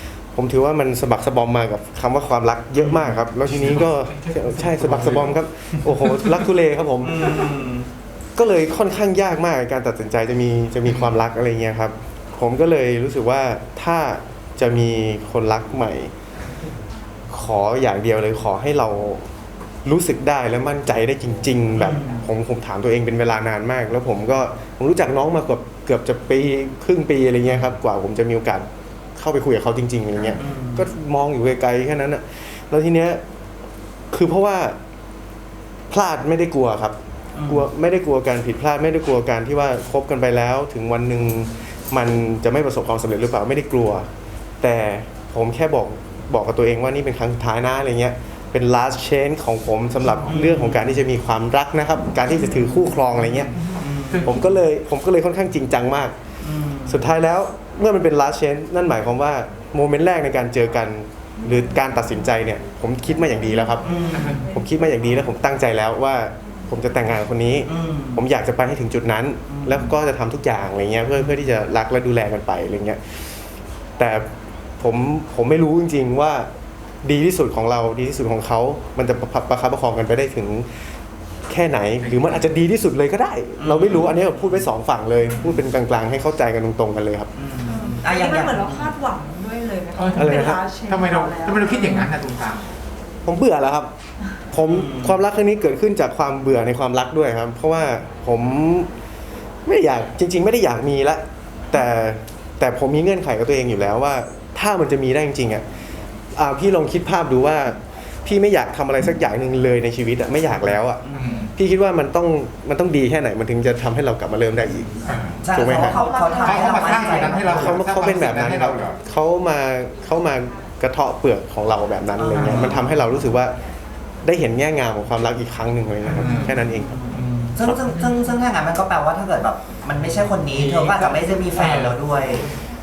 ผมถือว่ามันสะบักสะบอมมากับคำว่าความรักเยอะมากครับ แล้วทีนี้ก็ใช่สะบักสะบอมครับ โอ้โหรักทุเลครับผมอืมก็เลยค่อนข้างยากมากในการตัดสินใจจะมีจะมีความรักอะไรเงี้ยครับ ผมก็เลยรู้สึกว่าถ้าจะมีคนรักใหม่ ขออย่างเดียวเลยขอให้เรารู้สึกได้และมั่นใจได้จริง ๆ แบบผมผมถามตัวเองเป็นเวลานานมาก แล้วผมก็ผมรู้จักน้องมาเกือบเกือบจะปีครึ่งปีอะไรเงี้ยครับกว่าผมจะมีโอกาสเข้าไปคุยกับเขาจริงๆอะไรเงี้ยอืมก็มองอยู่ไกลๆแค่นั้นอะแล้วทีเนี้ยคือเพราะว่าพลาดไม่ได้กลัวครับกลัวไม่ได้กลัวการผิดพลาดไม่ได้กลัวการที่ว่าคบกันไปแล้ว ถึงวันหนึ่งมันจะไม่ประสบความสำเร็จหรือเปล่าไม่ได้กลัว แต่ผมแค่บอก บอกกับตัวเองว่านี่เป็นครั้งสุดท้ายนะอะไรเงี้ยเป็น last chance ของผมสำหรับเรื่องของการที่จะมีความรักนะครับ การที่จะถือคู่ครองอะไรเงี้ยผมก็เลยผมก็เลยค่อนข้างจริงจังมาก สุดท้ายแล้วเมื่อมันเป็น last chance นั่นหมายความว่าโมเมนต์แรกในการเจอกัน หรือการตัดสินใจเนี่ย ผมคิดมาอย่างดีแล้วครับ ผมคิดมาอย่างดีแล้วผมตั้งใจแล้วว่าผมจะแต่งงานกับคนนี้ ผมอยากจะไปให้ถึงจุดนั้น แล้วก็จะทำทุกอย่างอะไรเงี้ยเพื่อเพื่อที่จะรักและดูแลกันไปอะไรเงี้ยแต่ ผมผมไม่รู้จริง ๆ ว่าดีที่สุดของเราดีที่สุดของเขามันจะประคับประคับประคองกันไปได้ถึงแค่ไหน หรือมันอาจจะดีที่สุดเลยก็ได้ เราไม่รู้อันนี้พูดไว้สองฝั่งเลย พูดเป็นกลางๆ ให้เข้าใจกันตรงๆกันเลยครับอืมอะอะอย่างมันอย่าง เหมือนเราคาดหวังด้วยเลยไหมเอออะไรเป็นนะครับลาเชนทำไมเราแล้วทำไมเราคิดอย่างนั้นนะตรงกลางผมเบื่อแล้วครับ ผมความรักครั้งนี้เกิดขึ้นจากความเบื่อในความรักด้วยครับ เพราะว่าผมไม่อยากจริง ๆ ไม่ได้อยากมีละแต่แต่ผมมีเงื่อนไขกับตัวเองอยู่แล้วว่า ถ้ามันจะมีได้จริงๆอะอ่าพี่ลองคิดภาพดูว่า พี่ไม่อยากทำอะไรสักอย่างหนึ่งเลยในชีวิตอะไม่อยากแล้วอะพี่คิดว่ามันต้องมันต้องดีแค่ไหนมันถึงจะทำให้เรากลับมาเริ่มได้อีกใช่ถูกไหมเพครัราะบเขาเขาทำให้เขาเรามาสร้างมั่นใจสิ่งนั้นให้เราเขาเขาเป็นแบบนั้นครับให้เราเหรอ เขามาเขามากระเทาะเปลือกของเราแบบนั้นอะไรเงี้ยมันทำให้เรารู้สึกว่าได้เห็นแง่งามของความรักอีกครั้งหนึ่งเลยนะครับอืม แค่นั้นเองครับ ซึ่งซึ่งซึ่งซึ่งถ้างั้นมันก็แปลว่าถ้าเกิดแบบ มันไม่ใช่คนนี้ เธอก็อาจจะไม่ได้มีแฟนแล้วด้วย